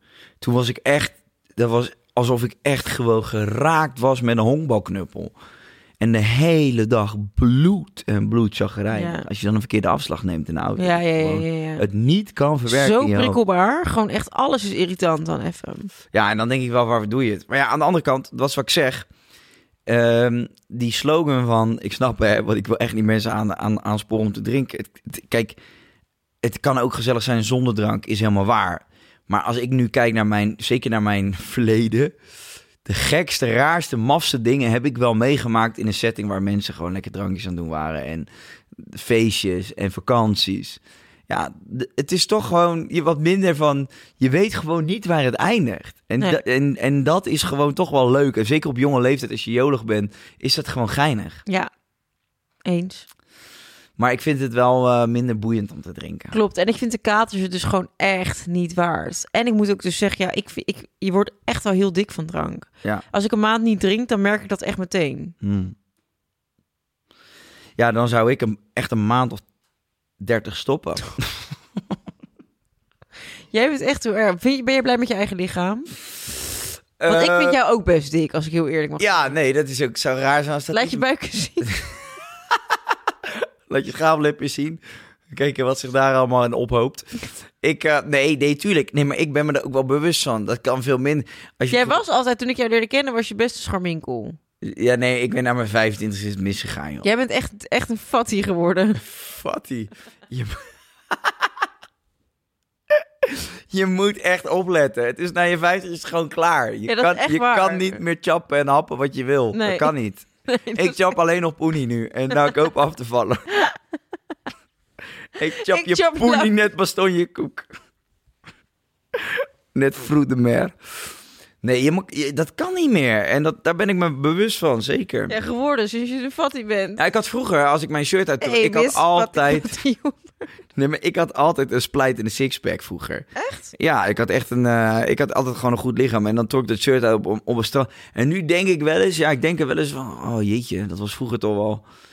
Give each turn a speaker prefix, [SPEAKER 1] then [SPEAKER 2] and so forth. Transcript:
[SPEAKER 1] toen was ik echt... Dat was alsof ik echt gewoon geraakt was met een honkbalknuppel. En de hele dag bloed en bloedchagrijn.
[SPEAKER 2] Ja.
[SPEAKER 1] Als je dan een verkeerde afslag neemt in de auto.
[SPEAKER 2] Ja, ja, ja.
[SPEAKER 1] Gewoon
[SPEAKER 2] ja, ja.
[SPEAKER 1] Het niet kan verwerken
[SPEAKER 2] Zo
[SPEAKER 1] in je hoofd.
[SPEAKER 2] prikkelbaar. Gewoon echt alles is irritant dan even.
[SPEAKER 1] Ja, en dan denk ik wel, waar doe je het? Maar ja, aan de andere kant, dat is wat ik zeg. Ehm, die slogan van, ik snap hè, want ik wil echt niet mensen aan, aan, aansporen om te drinken. Het- het- kijk, het kan ook gezellig zijn zonder drank, is helemaal waar. Maar als ik nu kijk naar mijn, zeker naar mijn verleden... De gekste, raarste, mafste dingen heb ik wel meegemaakt in een setting waar mensen gewoon lekker drankjes aan het doen waren. En feestjes en vakanties. Ja, d- het is toch gewoon je wat minder van. Je weet gewoon niet waar het eindigt. En,
[SPEAKER 2] Nee.
[SPEAKER 1] da- en, en dat is gewoon toch wel leuk. En zeker op jonge leeftijd, als je jolig bent, is dat gewoon geinig.
[SPEAKER 2] Ja, eens.
[SPEAKER 1] Maar ik vind het wel eh, minder boeiend om te drinken.
[SPEAKER 2] Klopt. En ik vind de katers het dus gewoon echt niet waard. En ik moet ook dus zeggen, ja, ik, vind- ik, je wordt echt wel heel dik van drank.
[SPEAKER 1] Ja.
[SPEAKER 2] Als ik een maand niet drink, dan merk ik dat echt meteen.
[SPEAKER 1] Hmm. Ja, dan zou ik hem echt een maand of 30 stoppen.
[SPEAKER 2] Jij bent echt heel erg. Vind je, ben je blij met je eigen lichaam? Want ik
[SPEAKER 1] Eh,
[SPEAKER 2] vind jou ook best dik, als ik heel eerlijk mag
[SPEAKER 1] Ja, nee, dat is ook zo raar zijn als dat.
[SPEAKER 2] Laat
[SPEAKER 1] niet-
[SPEAKER 2] je buik eens zien.
[SPEAKER 1] Laat je schaamlip eens zien. Kijken wat zich daar allemaal in ophoopt. Ik, eh, nee, nee, tuurlijk. Nee, maar ik ben me er ook wel bewust van. Dat kan veel minder. Als je
[SPEAKER 2] Jij was altijd, toen ik jou leerde kennen, was je best een scharminkel.
[SPEAKER 1] Ja, nee, ik ben naar mijn 25 is het misgegaan, joh.
[SPEAKER 2] Jij bent echt, echt een fatty geworden.
[SPEAKER 1] Fatty. Je... je moet echt opletten. Het is na je 50 is het gewoon klaar. Je,
[SPEAKER 2] Ja, dat is
[SPEAKER 1] kan,
[SPEAKER 2] echt
[SPEAKER 1] je
[SPEAKER 2] waar.
[SPEAKER 1] kan niet meer chappen en happen wat je wil.
[SPEAKER 2] Nee.
[SPEAKER 1] Dat kan niet. ik chap alleen nog poenie nu. En nou, ik hoop af te vallen. ik chap
[SPEAKER 2] Ik
[SPEAKER 1] je
[SPEAKER 2] chap
[SPEAKER 1] poenie
[SPEAKER 2] jou.
[SPEAKER 1] net baston je koek. net vroeg de mer. Nee, je moet, je- dat kan niet meer. En dat, daar ben ik me bewust van, zeker.
[SPEAKER 2] Ja, geworden sinds je een fatty bent.
[SPEAKER 1] Ja, ik had vroeger, als ik mijn shirt uit...
[SPEAKER 2] Hey,
[SPEAKER 1] ik had
[SPEAKER 2] miss, wat-
[SPEAKER 1] altijd...
[SPEAKER 2] wat-
[SPEAKER 1] Nee, maar ik had altijd een splijt en een sixpack vroeger.
[SPEAKER 2] Echt?
[SPEAKER 1] Ja, ik had echt een... eh, ik had altijd gewoon een goed lichaam. En dan trok ik dat shirt uit op, op, op een strand. En nu denk ik wel eens... Ja, ik denk er wel eens van... Oh jeetje, dat was vroeger toch wel...